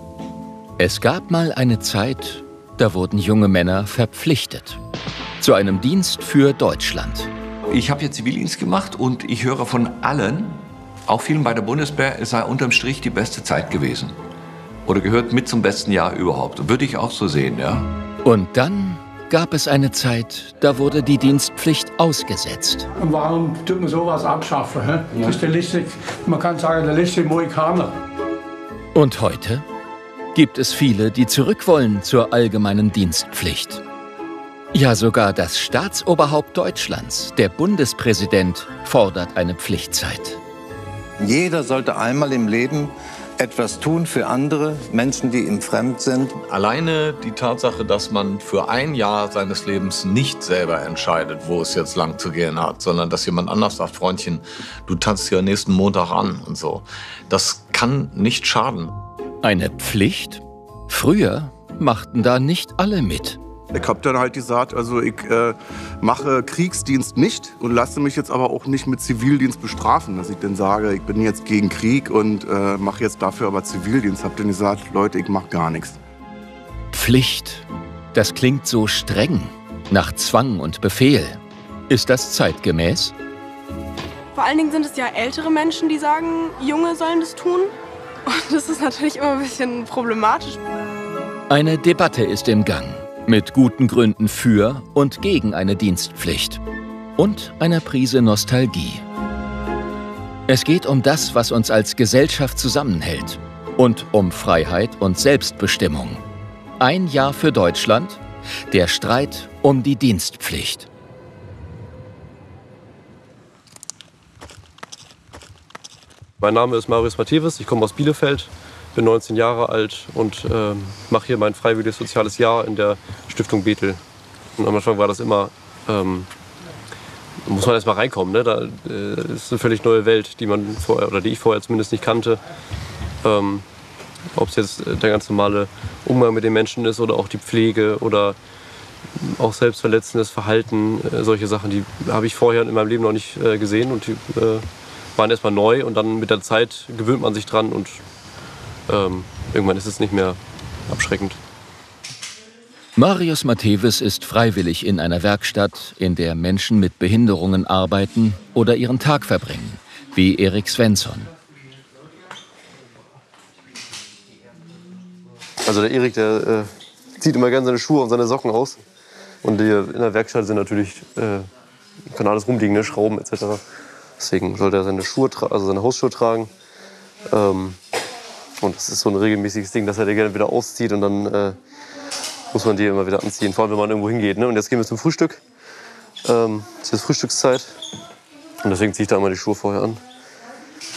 Es gab mal eine Zeit, da wurden junge Männer verpflichtet. Zu einem Dienst für Deutschland. Ich habe hier Zivildienst gemacht und ich höre von allen, auch vielen bei der Bundeswehr, es sei unterm Strich die beste Zeit gewesen. Oder gehört mit zum besten Jahr überhaupt. Würde ich auch so sehen, ja. Und dann gab es eine Zeit, da wurde die Dienstpflicht ausgesetzt. Und warum tut man sowas abschaffen? He? Ja. Das ist der letzte, man kann sagen, der letzte Mohikaner. Und heute gibt es viele, die zurück wollen zur allgemeinen Dienstpflicht. Ja, sogar das Staatsoberhaupt Deutschlands, der Bundespräsident, fordert eine Pflichtzeit. Jeder sollte einmal im Leben etwas tun für andere Menschen, die ihm fremd sind. Alleine die Tatsache, dass man für ein Jahr seines Lebens nicht selber entscheidet, wo es jetzt lang zu gehen hat, sondern dass jemand anders sagt, Freundchen, du tanzt ja nächsten Montag an und so, das kann nicht schaden. Eine Pflicht? Früher machten da nicht alle mit. Ich habe dann halt gesagt, also ich äh, mache Kriegsdienst nicht und lasse mich jetzt aber auch nicht mit Zivildienst bestrafen, dass ich dann sage, ich bin jetzt gegen Krieg und äh, mache jetzt dafür aber Zivildienst. Habe dann gesagt, Leute, ich mache gar nichts. Pflicht, das klingt so streng, nach Zwang und Befehl. Ist das zeitgemäß? Vor allen Dingen sind es ja ältere Menschen, die sagen, Junge sollen das tun. Und das ist natürlich immer ein bisschen problematisch. Eine Debatte ist im Gang. Mit guten Gründen für und gegen eine Dienstpflicht. Und einer Prise Nostalgie. Es geht um das, was uns als Gesellschaft zusammenhält. Und um Freiheit und Selbstbestimmung. Ein Jahr für Deutschland, der Streit um die Dienstpflicht. Mein Name ist Marius Matthäus, ich komme aus Bielefeld, bin 19 Jahre alt und äh, mache hier mein freiwilliges soziales Jahr in der Stiftung Bethel. Und am Anfang war das immer, ähm, muss man erst mal reinkommen. Ne? Da äh, ist eine völlig neue Welt, die man vorher oder die ich vorher zumindest nicht kannte. Ähm, Ob es jetzt der ganz normale Umgang mit den Menschen ist oder auch die Pflege oder auch selbstverletzendes Verhalten, äh, solche Sachen, die habe ich vorher in meinem Leben noch nicht äh, gesehen und die äh, waren erstmal neu und dann mit der Zeit gewöhnt man sich dran und ähm, irgendwann ist es nicht mehr abschreckend. Marius Matthäus ist freiwillig in einer Werkstatt, in der Menschen mit Behinderungen arbeiten oder ihren Tag verbringen, wie Erik Svensson. Also der Erik, der äh, zieht immer gerne seine Schuhe und seine Socken aus. Und die, in der Werkstatt sind natürlich, äh, kann alles rumliegen, ne? Schrauben etc. Deswegen sollte er seine Schuhe, also seine Hausschuhe tragen. Ähm, und das ist so ein regelmäßiges Ding, dass er die gerne wieder auszieht und dann äh, muss man die immer wieder anziehen, vor allem wenn man irgendwo hingeht. Ne? Und jetzt gehen wir zum Frühstück. Ähm, es ist Frühstückszeit und deswegen ziehe ich da immer die Schuhe vorher an.